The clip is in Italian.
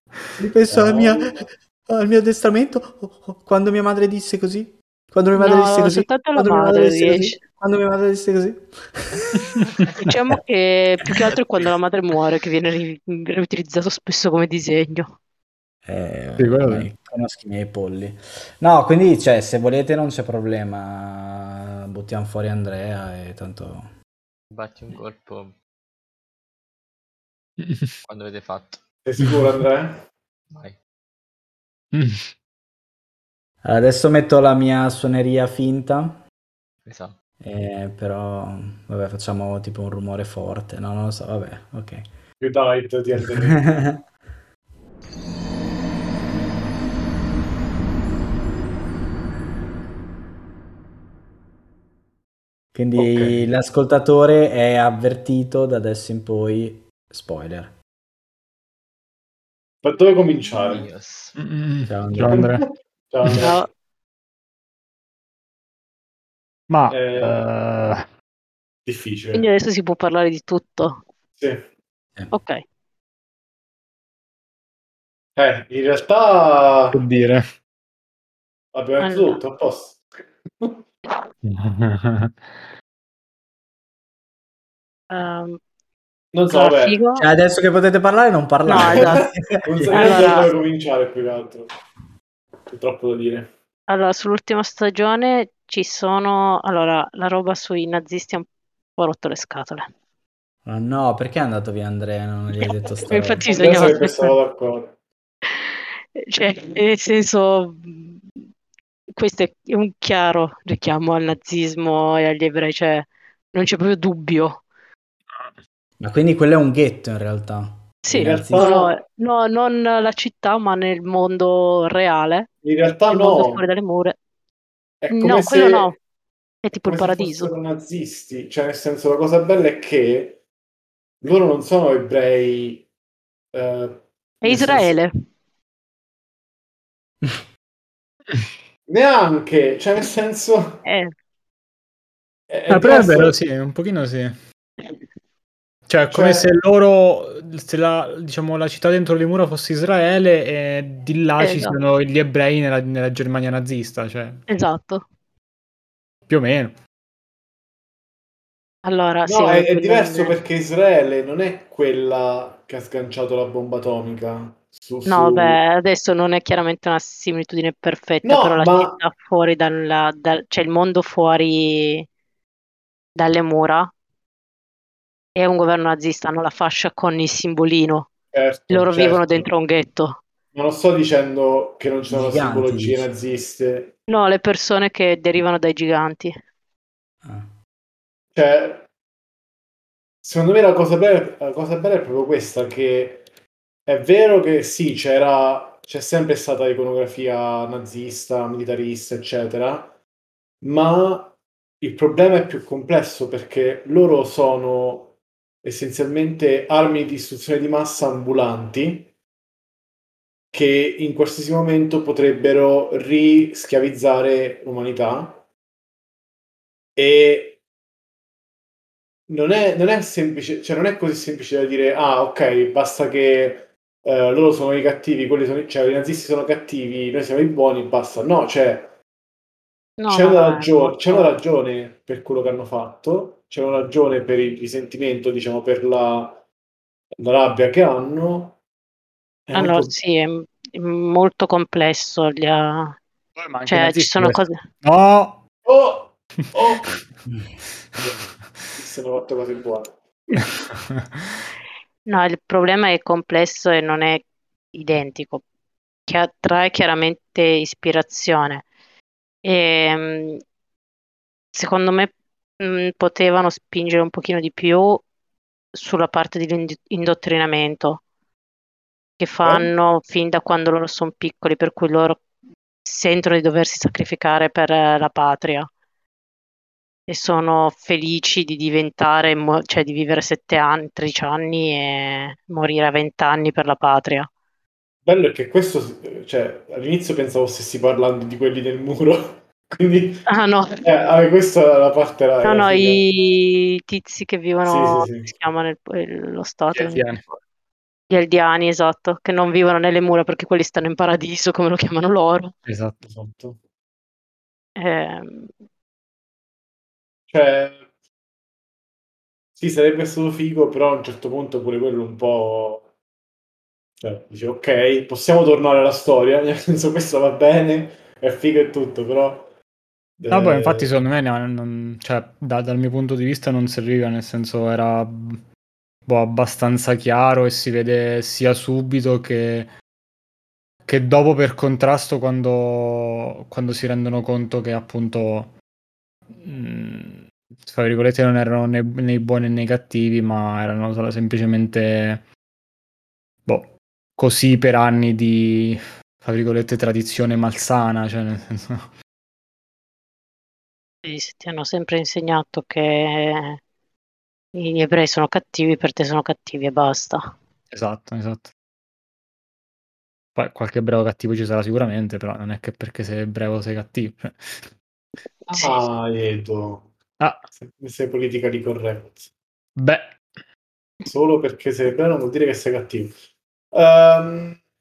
Ripenso no. al, mia, al mio addestramento quando mia madre disse così. Quando mia madre no, disse così. Quando mia madre disse così. Quando mia madre disse così. diciamo che più che altro è quando la madre muore che viene ri- riutilizzato spesso come disegno. Eh, sì, conosco i miei polli. No, quindi cioè, se volete non c'è problema. Buttiamo fuori Andrea e tanto... Batti un colpo quando avete fatto. Sei sicuro Andrea? Vai. Adesso metto la mia suoneria finta, Esatto. eh, però vabbè, facciamo tipo un rumore forte. No, non lo so, vabbè, ok. Più tight di Elden. Quindi Ok. l'ascoltatore è avvertito da adesso in poi, spoiler. Da dove cominciare? Ciao, Andrea. Ciao. Ciao. Ma Eh, eh, Difficile. Quindi adesso si può parlare di tutto. Sì. Ok. Eh, in realtà che dire. abbiamo Allora. tutto, a posto. Ehm, Non so. Cioè, adesso che potete parlare, non parlare. No, esatto. Non so Allora- dove cominciare più che altro. Troppo da dire. Allora, sull'ultima stagione ci sono... Allora, la roba sui nazisti ha un po' rotto le scatole. Ma no, perché è andato via Andrea? Non gli hai detto sta Infatti Adesso che stavo d'accordo. Cioè, nel senso, questo è un chiaro richiamo al nazismo e agli ebrei, cioè non c'è proprio dubbio. Ma quindi quello è un ghetto in realtà. Sì, In realtà- no, no, non la città, ma nel mondo reale, In realtà nel mondo no, fuori dalle mura. è No, come quello se, no. È tipo come il se paradiso. fossero nazisti. Cioè, nel senso, la cosa bella è che loro non sono ebrei. eh, È Israele. senso- neanche, cioè, nel senso. Eh, è- è Ah, però è vero, sì, un pochino sì. Cioè, è come Cioè- se loro, se la, diciamo, la città dentro le mura fosse Israele e di là ci Esatto. sono gli ebrei nella, nella Germania nazista, cioè, esatto. più o meno. Allora, sì, No, vabbè, è, è diverso è- perché Israele non è quella che ha sganciato la bomba atomica. Su, su- No, beh, adesso non è chiaramente una similitudine perfetta, No, però la ma- città fuori dalla, dal- cioè il mondo fuori dalle mura è un governo nazista, hanno la fascia con il simbolino. Certo, Loro certo. vivono dentro un ghetto. Non sto dicendo che non ci sono Giganti, simbologie naziste. No, le persone che derivano dai giganti. Ah. Cioè, secondo me la cosa bella, la cosa bella è proprio questa, che è vero che sì, c'era, c'è sempre stata iconografia nazista, militarista, eccetera, ma il problema è più complesso perché loro sono essenzialmente armi di distruzione di massa ambulanti che in qualsiasi momento potrebbero rischiavizzare l'umanità e non è, non è semplice, cioè non è così semplice da dire ah ok, basta che eh, loro sono i cattivi, quelli sono, cioè i nazisti sono cattivi, noi siamo i buoni, basta. No, cioè No, c'è, una ragione, c'è una ragione per quello che hanno fatto, c'è una ragione per il risentimento, diciamo, per la, la rabbia che hanno. È Allora, molto- sì, è, molto complesso. gli ha- Cioè, ci sono cose... No! Oh! Oh! Si sono fatto cose buone. No, il problema è complesso e non è identico. Chia- trae chiaramente ispirazione. E, mm, secondo me mm, potevano spingere un pochino di più sulla parte dell'indottrinamento che fanno fin da quando loro sono piccoli, per cui loro sentono di doversi sacrificare per eh, la patria. E sono felici di diventare, cioè di vivere 7 anni, 13 anni e morire a 20 anni per la patria. Bello è che questo, cioè, all'inizio pensavo stessi parlando di quelli del muro, quindi Ah no, eh, ah, questa è la parte là. no, no, figa. i tizi che vivono, Sì, sì, sì. si chiama nel- il- lo stato? Gli Eldiani. Gli Eldiani, esatto, che non vivono nelle mura perché quelli stanno in paradiso, come lo chiamano loro. Esatto. Esatto. Ehm, Cioè, sì, sarebbe stato figo, però a un certo punto pure quello un po'... Cioè, dice, ok, possiamo tornare alla storia, nel senso questo va bene, è figo e tutto, però... No, poi eh, infatti secondo me no, non- cioè, da- dal mio punto di vista non serviva, nel senso era boh, abbastanza chiaro e si vede sia subito che che dopo per contrasto quando, quando si rendono conto che appunto mh, tra virgolette non erano né, né buoni né cattivi ma erano solo semplicemente boh, così per anni di tra virgolette tradizione malsana cioè nel senso Sì, ti hanno sempre insegnato che gli ebrei sono cattivi, per te sono cattivi e basta. esatto esatto poi qualche bravo cattivo ci sarà sicuramente però non è che perché sei bravo sei cattivo cioè. Sì. Ah, Edo. ah Se- Sei politically correct. beh Solo perché sei bravo non vuol dire che sei cattivo. Ehm,